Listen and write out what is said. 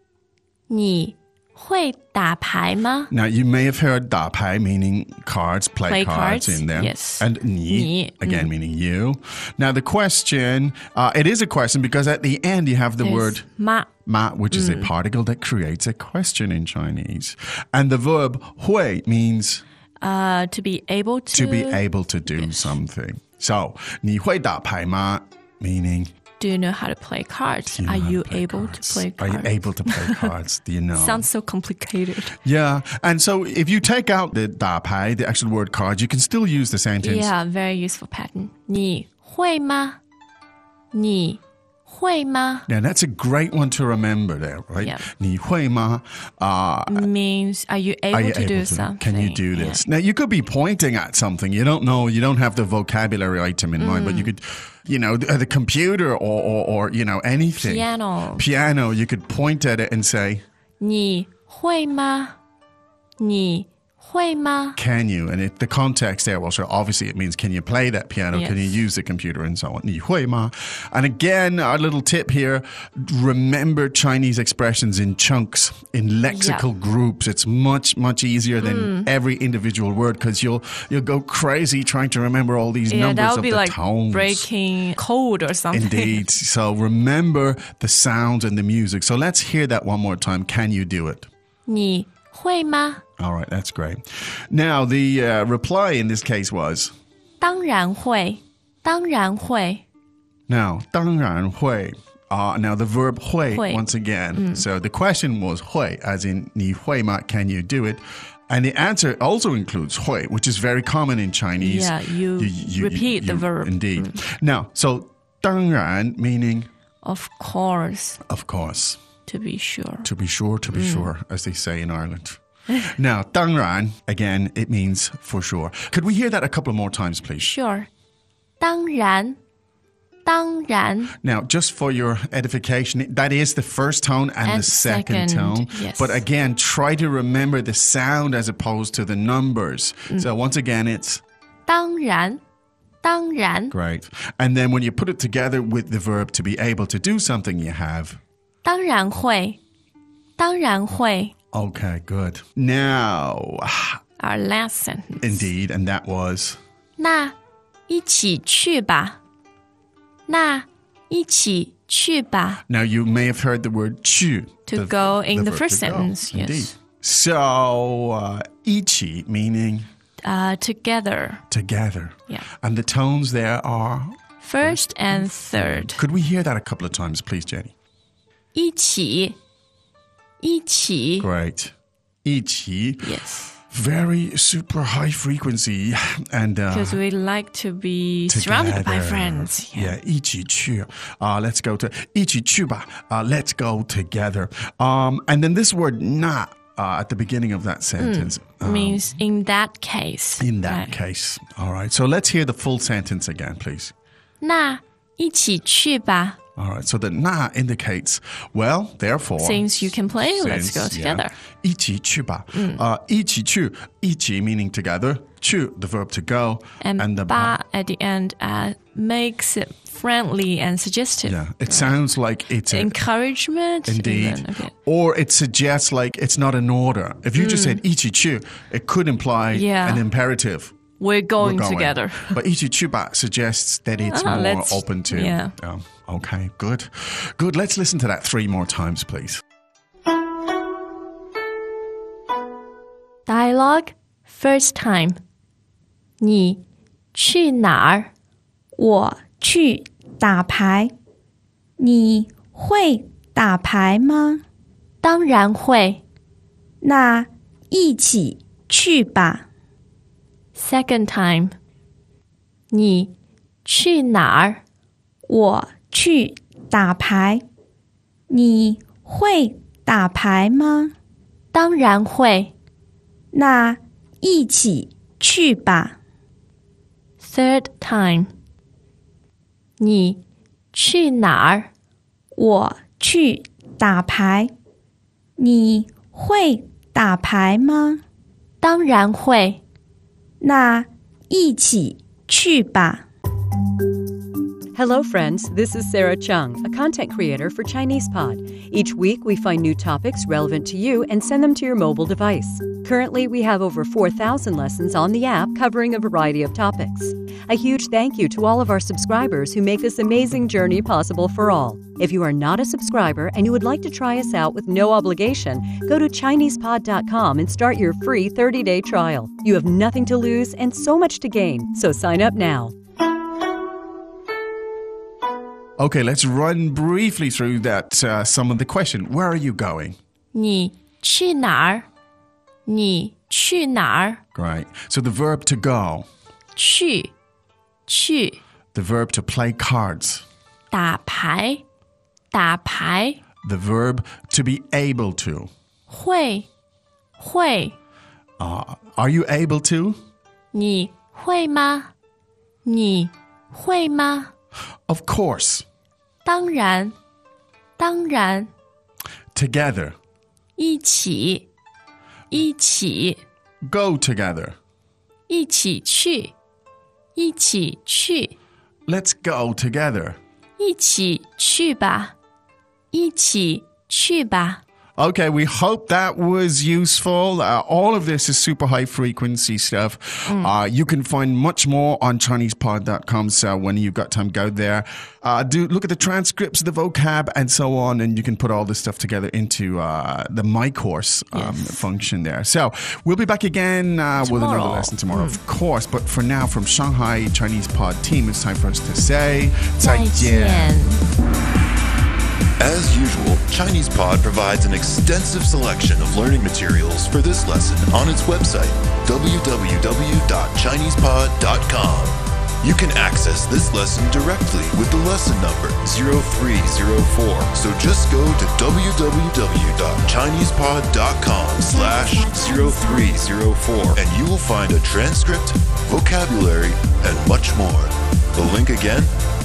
你会打牌吗？ Now you may have heard da pai meaning cards, play, Play cards, cards, in there. yes. And ni, Ni, Mm. again meaning you. Now the question, uh, it is a question because at the end you have the word 妈 ma, which is a Mm. particle that creates a question in Chinese, and the verb hui means uh, to be able to, to be able to do something. So ni hui da pai ma meaning do you know how to play cards? do you know Are how to you play able cards? to play cards? Are you able to play cards? Do you know? Sounds so complicated. yeah. And so if you take out the da pai, the actual word cards, you can still use the sentence. Yeah, very useful pattern. 你会吗？你会吗 Now that's a great one to remember there, right? Yeah. 你会吗? Uh, means are you able are you to able do to- something? Can you do Yeah. this? Now you could be pointing at something. You don't know. You don't have the vocabulary item in mind, Mm. but you could, you know, the, the computer or, or or you know anything. Piano. Piano. You could point at it and say, 你会吗？你会吗？ "Can you?" And it, the context there, well, so obviously it means, "Can you play that piano? Can you Yes. use the computer?" And so on. 你会吗? And again, our little tip here: remember Chinese expressions in chunks, in lexical groups. It's much much easier than Mm. every individual word because you'll you'll go crazy trying to remember all these Yeah, numbers that would of be the like tones. breaking code or something. Indeed. so remember the sounds and the music. So let's hear that one more time. Can you do it? 你会吗？ All right, that's great. Now, the uh, reply in this case was 当然会，当然会。 now, 当然会. Uh, now, the verb 会,会. once again. So the question was 会, as in 你会吗? Can you do it? And the answer also includes 会, which is very common in Chinese. Yeah, you repeat the verb. Mm. Indeed. Now, so 当然 meaning Of course, of course, to be sure. to be sure, to be Mm. sure, as they say in Ireland. now, 当然, again, it means for sure. Could we hear that a couple more times, please? Sure. 当然，当然， Now, just for your edification, that is the first tone and, And the second, tone. second, yes. But again, try to remember the sound as opposed to the numbers. Mm. So once again, it's 当然，当然， great. And then when you put it together with the verb to be able to do something, you have 当然会，当然会。 okay, good. Now, Our last sentence. indeed, and that was 那一起去吧。那一起去吧。 now you may have heard the word chu To the- go in the verb first to go. sentence, yes. Indeed. So uh, ichi meaning Uh, together. together, Yeah. and the tones there are First and third. Could we hear that a couple of times, please, Jenny? 一起，一起。 Great. Ichi, Yes. very super high frequency and uh, Because we like to be surrounded by together. friends. Yeah. Yeah, ichi chu. Uh, let's go to ichi chuba. Uh, let's go together. Um, and then this word na uh, at the beginning of that sentence. Uh, Means in that case. in that Mm. right? case. All right. So let's hear the full sentence again, please. 那一起去吧。 All right, so the na indicates, well, therefore. Since you can play, let's go since, yeah. together. Mm. 一起去吧. Uh, 一起去,一起 meaning together, 去, the verb to go, And, the ba at the end uh, makes it friendly and suggestive. Yeah, it sounds like it's a, Encouragement. Indeed. even, okay. Mm. Or it suggests like it's not an order. If you just said ichichu, it could imply Yeah. an imperative. We're We're going, going. together. but ichichuba suggests that it's Ah, more let's- open to. yeah. okay, good. Good. Let's listen to that three more times, please. Dialogue first time. 你去哪儿？我去打牌。你会打牌吗？当然会。那一起去吧。 Second time. 你去哪儿？我去打牌。你会打牌吗？当然会。那一起去吧。 Third time. 你去哪儿？我去打牌。你会打牌吗？当然会。那一起去吧。 Hello, friends. This is Sarah Chung, a content creator for Chinese Pod. Each week, we find new topics relevant to you and send them to your mobile device. Currently, we have over 4,000 lessons on the app covering a variety of topics. A huge thank you to all of our subscribers who make this amazing journey possible for all. If you are not a subscriber and you would like to try us out with no obligation, go to ChinesePod.com and start your free 30 day trial. You have nothing to lose and so much to gain, so sign up now. Okay, let's run briefly through that. Uh, some of the question Where are you going? 你去哪儿？你去哪儿？ Great. So the verb to go, 去去 the verb to play cards, 打牌，打牌 the verb to be able to. 会会。 Uh, are you able to? 你会吗？你会吗？ Of course. 当然，当然， Together. 一起，一起， Go together. 一起去，一起去， Let's go together. 一起去吧，一起去吧。 Okay, we hope that was useful. Uh, all of this is super high frequency stuff. Uh, you can find much more on ChinesePod.com. So when you've got time, go there. Uh, do look at the transcripts, the vocab, and so on, and you can put all this stuff together into uh, the My Course um, function there. So we'll be back again uh, with another Tomorrow. lesson tomorrow, of course. But for now, from Shanghai Chinese Pod team, it's time for us to say 再见。 As usual, ChinesePod provides an extensive selection of learning materials for this lesson on its website, www.chinesepod.com. You can access this lesson directly with the lesson number 0304. So just go to www.chinesepod.com slash 0304 and you will find a transcript, vocabulary, and much more. The link again